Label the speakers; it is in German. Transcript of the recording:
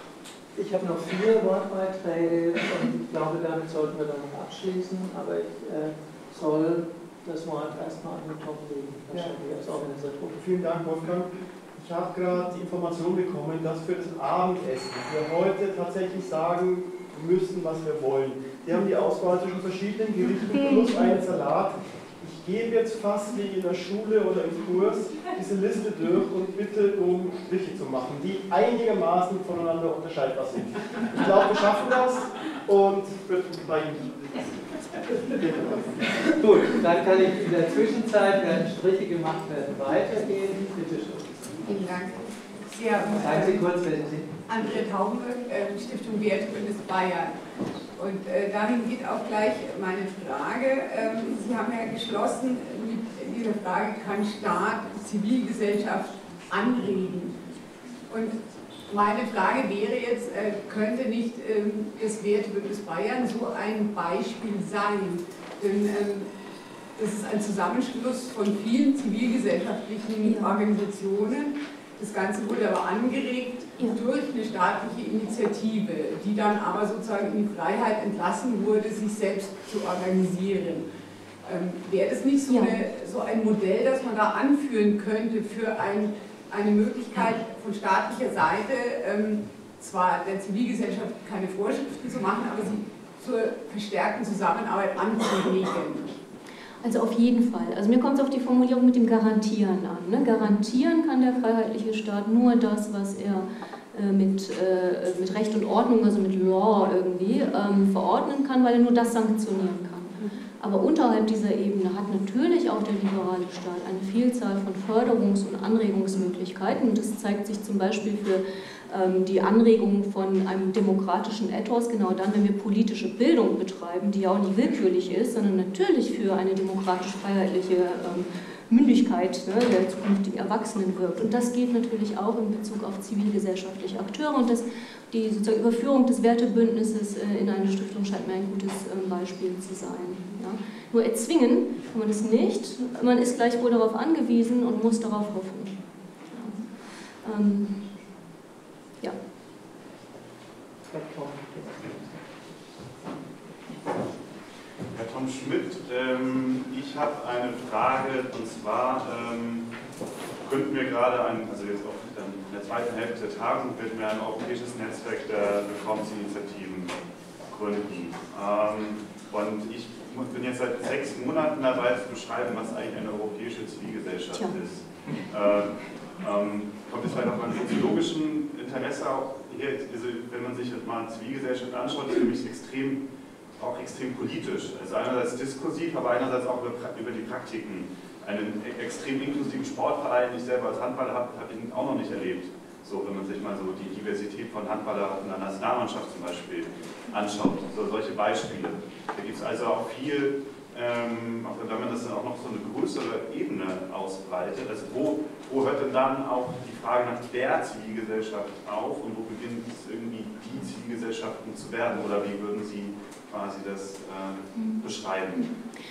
Speaker 1: Ich habe noch vier Wortbeiträge und ich glaube, damit sollten wir dann noch abschließen, aber ich äh, soll das Wort erstmal an den Tom legen, wahrscheinlich ja. als Organisator.
Speaker 2: Vielen Dank, Wolfgang. Ich habe gerade die Information bekommen, dass für das Abendessen wir heute tatsächlich sagen müssen, was wir wollen. Wir haben die Auswahl zwischen verschiedenen Gerichten plus einen Salat. Ich gebe jetzt fast wie in der Schule oder im Kurs diese Liste durch und bitte um Striche zu machen, die einigermaßen voneinander unterscheidbar sind. Ich glaube, wir schaffen das und wird bei Ihnen.
Speaker 1: Gut, dann kann ich in der Zwischenzeit, während Striche gemacht werden, weitergehen. Bitte schön.
Speaker 3: Vielen Dank. Sehr,
Speaker 1: Sagen Sie kurz, wer Sie.
Speaker 3: André Taubenberg, äh, Stiftung Wertebündnis Bayern. Und äh, dahin geht auch gleich meine Frage. Ähm, Sie haben ja geschlossen mit dieser Frage, kann Staat Zivilgesellschaft anregen? Und meine Frage wäre jetzt, äh, könnte nicht ähm, das Wertebündnis Bayern so ein Beispiel sein? Denn ähm, das ist ein Zusammenschluss von vielen zivilgesellschaftlichen ja. Organisationen. Das Ganze wurde aber angeregt ja. durch eine staatliche Initiative, die dann aber sozusagen in die Freiheit entlassen wurde, sich selbst zu organisieren. Ähm, Wäre das nicht so, ja. eine, so, ein Modell, das man da anführen könnte für ein, eine Möglichkeit von staatlicher Seite, ähm, zwar der Zivilgesellschaft keine Vorschriften zu machen, aber sie zur verstärkten Zusammenarbeit anzuregen?
Speaker 4: Also auf jeden Fall. Also mir kommt es auf die Formulierung mit dem Garantieren an. Ne? Garantieren kann der freiheitliche Staat nur das, was er äh, mit, äh, mit Recht und Ordnung, also mit Law irgendwie, ähm, verordnen kann, weil er nur das sanktionieren kann. Aber unterhalb dieser Ebene hat natürlich auch der liberale Staat eine Vielzahl von Förderungs- und Anregungsmöglichkeiten. Und das zeigt sich zum Beispiel für die Anregung von einem demokratischen Ethos, genau dann, wenn wir politische Bildung betreiben, die ja auch nicht willkürlich ist, sondern natürlich für eine demokratisch-freiheitliche ähm, Mündigkeit ne, der zukünftigen Erwachsenen wirkt. Und das geht natürlich auch in Bezug auf zivilgesellschaftliche Akteure und das, die sozusagen Überführung des Wertebündnisses äh, in eine Stiftung scheint mir ein gutes ähm, Beispiel zu sein. Ja. Nur erzwingen kann man das nicht, man ist gleichwohl darauf angewiesen und muss darauf hoffen. Ja. Ähm, ja.
Speaker 5: Herr Tom Schmidt, ähm, ich habe eine Frage und zwar ähm, könnten wir gerade, ein, also jetzt auch in der zweiten Hälfte der Tagung, wird wir ein europäisches Netzwerk der Reformsinitiativen gründen. Ähm, und ich bin jetzt seit sechs Monaten dabei zu beschreiben, was eigentlich eine europäische Zivilgesellschaft Tja. ist. Äh, ähm, kommt es vielleicht auch an soziologischen Interesse auch hier, also wenn man sich mal Zivilgesellschaft anschaut, ist nämlich extrem, auch extrem politisch. Also einerseits diskursiv, aber einerseits auch über, über die Praktiken. Einen extrem inklusiven Sportverein, ich selber als Handballer habe, habe ihn auch noch nicht erlebt. So, wenn man sich mal so die Diversität von Handballer in der Nationalmannschaft zum Beispiel anschaut, so solche Beispiele. Da gibt es also auch viel ähm, wenn man das dann auch noch so eine größere Ebene ausbreitet, also wo, wo hört denn dann auch die Frage nach der Zivilgesellschaft auf und wo beginnt es irgendwie die Zivilgesellschaften zu werden oder wie würden Sie quasi das äh, mhm. beschreiben?